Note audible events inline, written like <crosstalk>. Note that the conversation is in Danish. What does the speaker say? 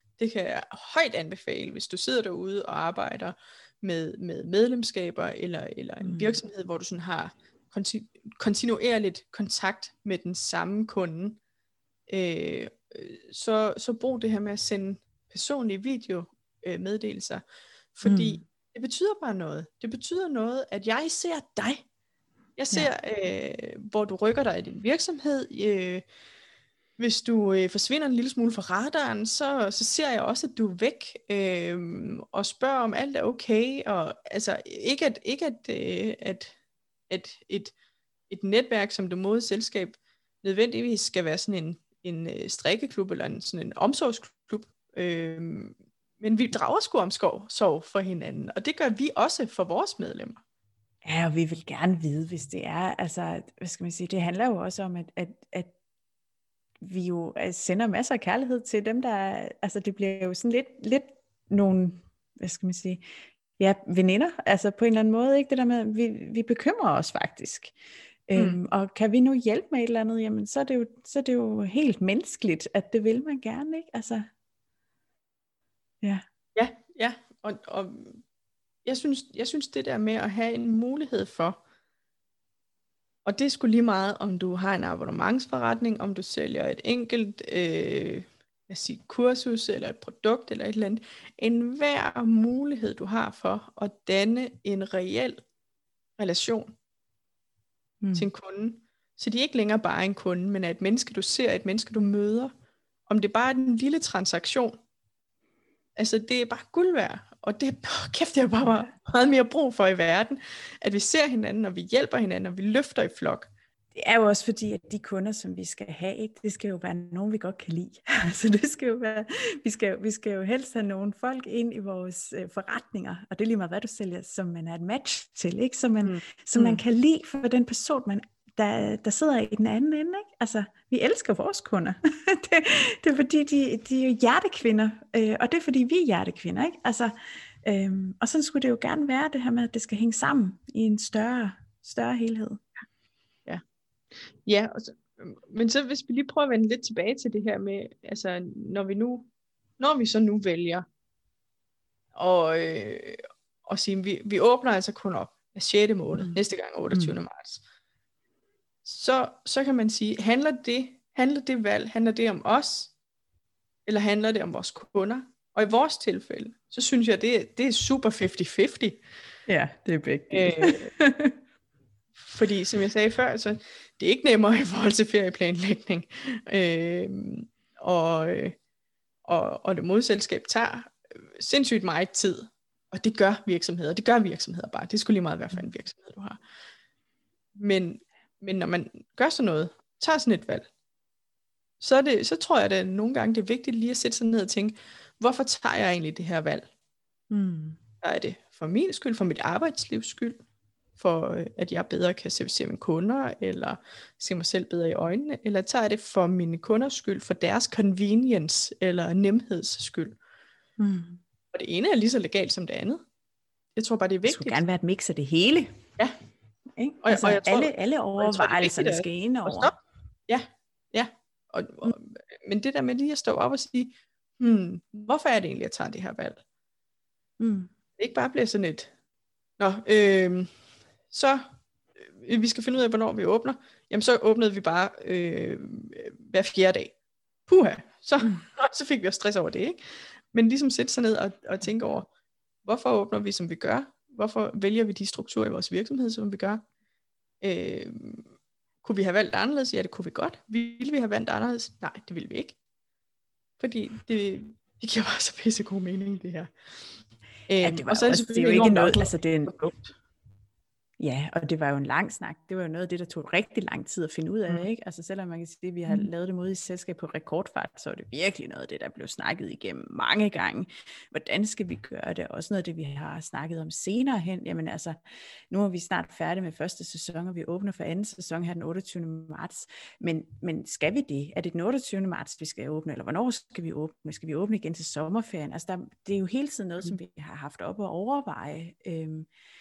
det kan jeg højt anbefale, hvis du sidder derude og arbejder med, med medlemskaber, eller, eller en mm. virksomhed, hvor du sådan har konti- kontinuerligt kontakt med den samme kunde. Øh, så, så brug det her med at sende personlige videomeddelelser, fordi mm. det betyder bare noget. Det betyder noget, at jeg ser dig. Jeg ser, ja. øh, hvor du rykker dig i din virksomhed. Øh, hvis du øh, forsvinder en lille smule fra radaren, så, så ser jeg også, at du er væk øh, og spørger, om alt er okay. Og, altså, ikke at, ikke at, øh, at, at et, et netværk som det mod selskab nødvendigvis skal være sådan en, en øh, strikkeklub eller en, sådan en omsorgsklub. Øh, men vi drager sgu om skov, sov for hinanden, og det gør vi også for vores medlemmer. Ja, og vi vil gerne vide, hvis det er, altså, hvad skal man sige, det handler jo også om, at, at, at vi jo øh, sender masser af kærlighed til dem, der, altså det bliver jo sådan lidt, lidt nogle, hvad skal man sige, ja, veninder, altså på en eller anden måde, ikke det der med, vi, vi bekymrer os faktisk. Mm. Øhm, og kan vi nu hjælpe med et eller andet, jamen så er, det jo, så er det jo helt menneskeligt, at det vil man gerne, ikke? Altså, ja. Ja, ja, og, og jeg, synes, jeg synes det der med at have en mulighed for, og det skulle lige meget, om du har en abonnementsforretning, om du sælger et enkelt øh, lad sige, kursus eller et produkt eller et eller andet. En hver mulighed, du har for at danne en reel relation mm. til en kunde. Så de er ikke længere bare en kunde, men er et menneske, du ser, et menneske, du møder. Om det bare er en lille transaktion. Altså, det er bare guld værd. Og det, oh, kæft, det er bare meget mere brug for i verden. At vi ser hinanden, og vi hjælper hinanden, og vi løfter i flok det er jo også fordi, at de kunder, som vi skal have, ikke, det skal jo være nogen, vi godt kan lide. <laughs> altså det skal jo være, vi skal, vi skal jo helst have nogle folk ind i vores øh, forretninger, og det er lige meget, hvad du sælger, som man er et match til, ikke? Som, man, mm. som man mm. kan lide for den person, man, der, der sidder i den anden ende. Ikke? Altså, vi elsker vores kunder. <laughs> det, det er fordi, de, de er jo hjertekvinder, øh, og det er fordi, vi er hjertekvinder. Ikke? Altså, øh, og sådan skulle det jo gerne være, det her med, at det skal hænge sammen i en større, større helhed. Ja, og så, men så hvis vi lige prøver at vende lidt tilbage til det her med, altså når vi nu, når vi så nu vælger og, øh, og sige, vi, vi åbner altså kun op af 6. måned, mm. næste gang 28. Mm. marts, så, så kan man sige, handler det, handler det valg, handler det om os, eller handler det om vores kunder? Og i vores tilfælde, så synes jeg, det, det er super 50-50. Ja, det er begge. Øh, <laughs> fordi som jeg sagde før, så det er ikke nemmere i forhold til ferieplanlægning. Øh, og, og, og det modselskab tager sindssygt meget tid. Og det gør virksomheder. Det gør virksomheder bare. Det skulle lige meget være for en virksomhed, du har. Men, men når man gør sådan noget, tager sådan et valg, så, er det, så tror jeg, at nogle gange det er vigtigt lige at sætte sig ned og tænke, hvorfor tager jeg egentlig det her valg? Mm. Er det for min skyld, for mit arbejdslivs skyld? for øh, at jeg bedre kan servicere mine kunder, eller se mig selv bedre i øjnene, eller tager jeg det for mine kunders skyld, for deres convenience eller nemheds skyld. Mm. Og det ene er lige så legalt som det andet. Jeg tror bare, det er vigtigt. Det skulle gerne være et mix af det hele. Ja. Ikke? Og, altså, og jeg tror, alle, alle overvejelserne skal ind over. Ja, ja. Og, og, men det der med lige at stå op og sige, hmm, hvorfor er det egentlig, jeg tager det her valg? Mm. Ikke bare bliver sådan et, nå, øh, så øh, vi skal finde ud af, hvornår vi åbner, jamen så åbnede vi bare øh, hver fjerde dag. Puha, så, mm. <laughs> så fik vi også stress over det, ikke? Men ligesom sætte sig ned og, og tænke over, hvorfor åbner vi, som vi gør? Hvorfor vælger vi de strukturer i vores virksomhed, som vi gør? Øh, kunne vi have valgt anderledes? Ja, det kunne vi godt. Ville vi have valgt anderledes? Nej, det ville vi ikke. Fordi det, det giver bare så pisse god mening, det her. Ja, det, var og så er det, også, det er jo ikke noget, altså det er en, Ja, og det var jo en lang snak. Det var jo noget af det, der tog rigtig lang tid at finde ud af. Mm. Ikke? Altså selvom man kan sige, at vi har mm. lavet det mod i selskab på rekordfart, så er det virkelig noget af det, der blev snakket igennem mange gange. Hvordan skal vi gøre det? Også noget af det, vi har snakket om senere hen. Jamen altså, nu er vi snart færdige med første sæson, og vi åbner for anden sæson her den 28. marts. Men, men skal vi det? Er det den 28. marts, vi skal åbne? Eller hvornår skal vi åbne? Skal vi åbne igen til sommerferien? Altså der, det er jo hele tiden noget, mm. som vi har haft op at overveje. Øhm,